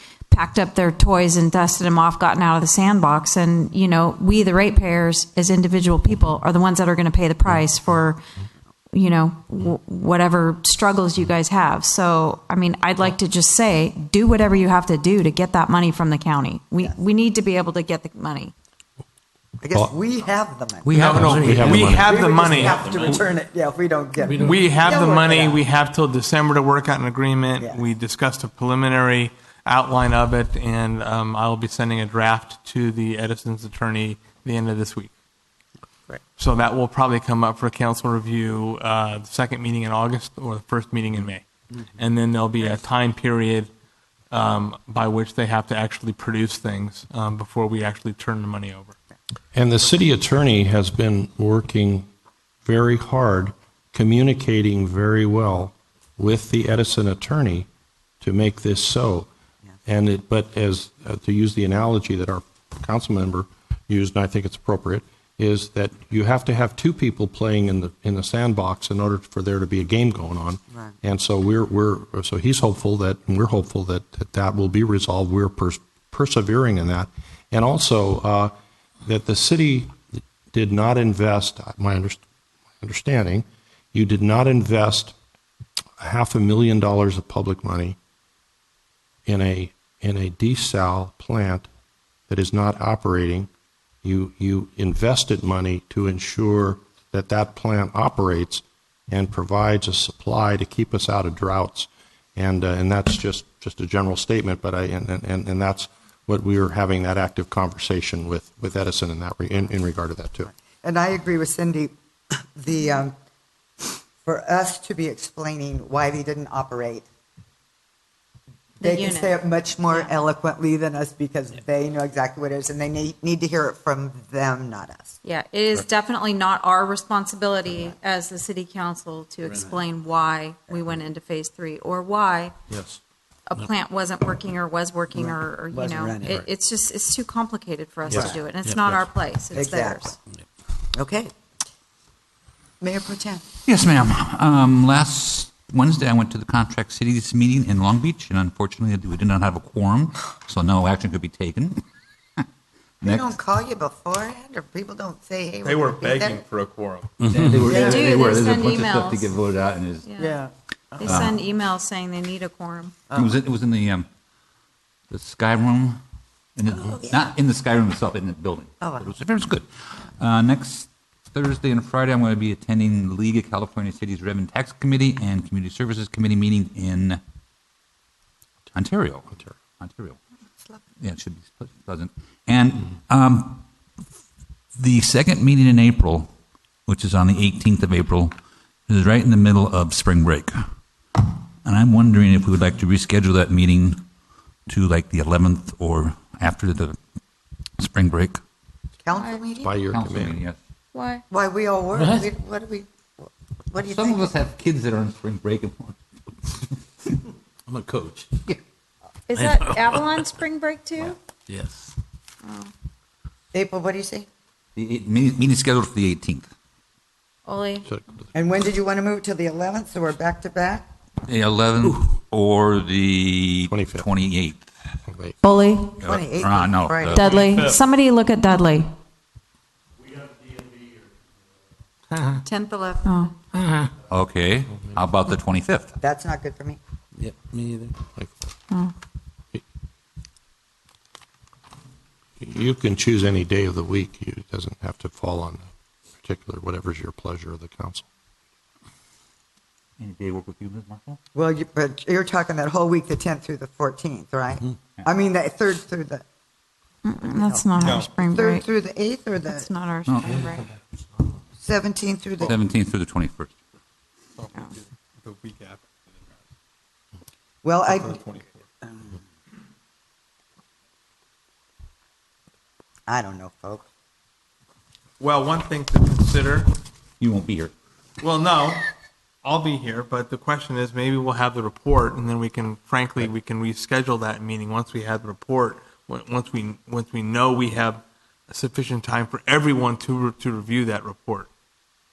packed up their toys and dusted them off, gotten out of the sandbox. And, you know, we, the ratepayers, as individual people, are the ones that are going to pay the price for, you know, w- whatever struggles you guys have. So, I mean, I'd like to just say do whatever you have to do to get that money from the county. We, we need to be able to get the money. I guess Well- we have the money. We No, have the no, money. we have the money. We have would just have to return it, yeah, if we don't get it. We have They'll the work it money. out. We have till December to work out an Yeah. agreement. We discussed a preliminary outline of it, and um, I'll be sending a draft to the Edison's attorney the end of this week. Great. So that will probably come up for council review, uh, the second meeting in August or the first meeting in May. Mm-hmm. And then there'll be a time period um, by which they have to actually produce things um, before we actually turn the money over. And the city attorney has been working very hard, communicating very well with the Edison attorney to make this so. And it, but as, uh, to use the analogy that our council member used, and I think it's appropriate, is that you have to have two people playing in the, in the sandbox in order for there to be a game going on. Right. And so we're, we're, so he's hopeful that, and we're hopeful that that, that will be resolved. We're pers- persevering in that. And also, uh, that the city did not invest, my underst- my understanding, you did not invest a half a million dollars of public money in a, in a desal plant that is not operating. You, you invested money to ensure that that plant operates and provides a supply to keep us out of droughts. And, uh, and that's just, just a general statement, but I, and, and- and, and that's what we were having that active conversation with, with Edison in that, re- in, in regard to that too. And I agree with Cindy, the, um, for us to be explaining why they didn't operate, The they can say unit. it much more Yeah. eloquently than us because they know exactly what it is, and they need, need to hear it from them, not us. Yeah, it is definitely not our responsibility as the city council to explain why we went into phase three or why Yes. a plant wasn't working or was working or, or you Wasn't know, running. it, it's just, it's too complicated for us to Yes. do it. And it's not our place, it's Exactly. theirs. Okay. Mayor Pro Tem. Yes, ma'am. Um, last Wednesday, I went to the Contract Cities meeting in Long Beach, and unfortunately, we did not have a quorum, so no action could be taken. They Next. don't call you beforehand, or people don't say, hey, we're gonna be there? for a quorum. They were, Yeah. They do, they There's a send bunch of stuff to emails. get voted out, and it's- Yeah. They Uh-huh. send emails saying they need a quorum. it was, in- it was in the, um, the Sky Room, in the- not in the Sky Room itself, in the building. Oh, wow. It was, it was good. Uh, next Thursday and Friday, I'm going to be attending the League of California Cities Revenue Tax Committee and Community Services Committee meeting in Ontario. Ontario. Ontario. Yeah, it should be ple- pleasant. And um, the second meeting in April, which is on the 18th of April, is right in the middle of spring break. And I'm wondering if we would like to reschedule that meeting to like the 11th or after the spring break. Council meeting? By your council meeting, command. yes. Why? Why we all work? We- What do we, what do you Some of us think? have kids that are on spring break. and I'm a coach. Is that Avalon spring break too? Yes. April, what do you say? The eight- meeting meeting is scheduled for the 18th. Ollie? And when did you want to move it to the 11th, so we're back to back? The 11th or the 25th. 28th. Wait. Bully? Uh, 28th uh, is no, Friday. the- Dudley? Somebody look at Dudley. Tenth, eleventh. Oh, Okay, how about the 25th? That's not good for me. Yep, me either. You can choose any day of the week. You- It doesn't have to fall on a particular, whatever's your pleasure of the council. Any day work with you, Ms. Marshall? Well, you, but you're talking that whole week, the tenth through the fourteenth, right? I mean, the third through the, that's not our spring third break. through the eighth, or That's the not our spring break. seventeenth through the, 17th through the 21st. The week after. well, I, I don't know, folks. Well, one thing to consider, You won't be here. well, no, I'll be here, but the question is, maybe we'll have the report, and then we can, frankly, we can reschedule that meeting once we have the report, on- once we, once we know we have sufficient time for everyone to, re- to review that report.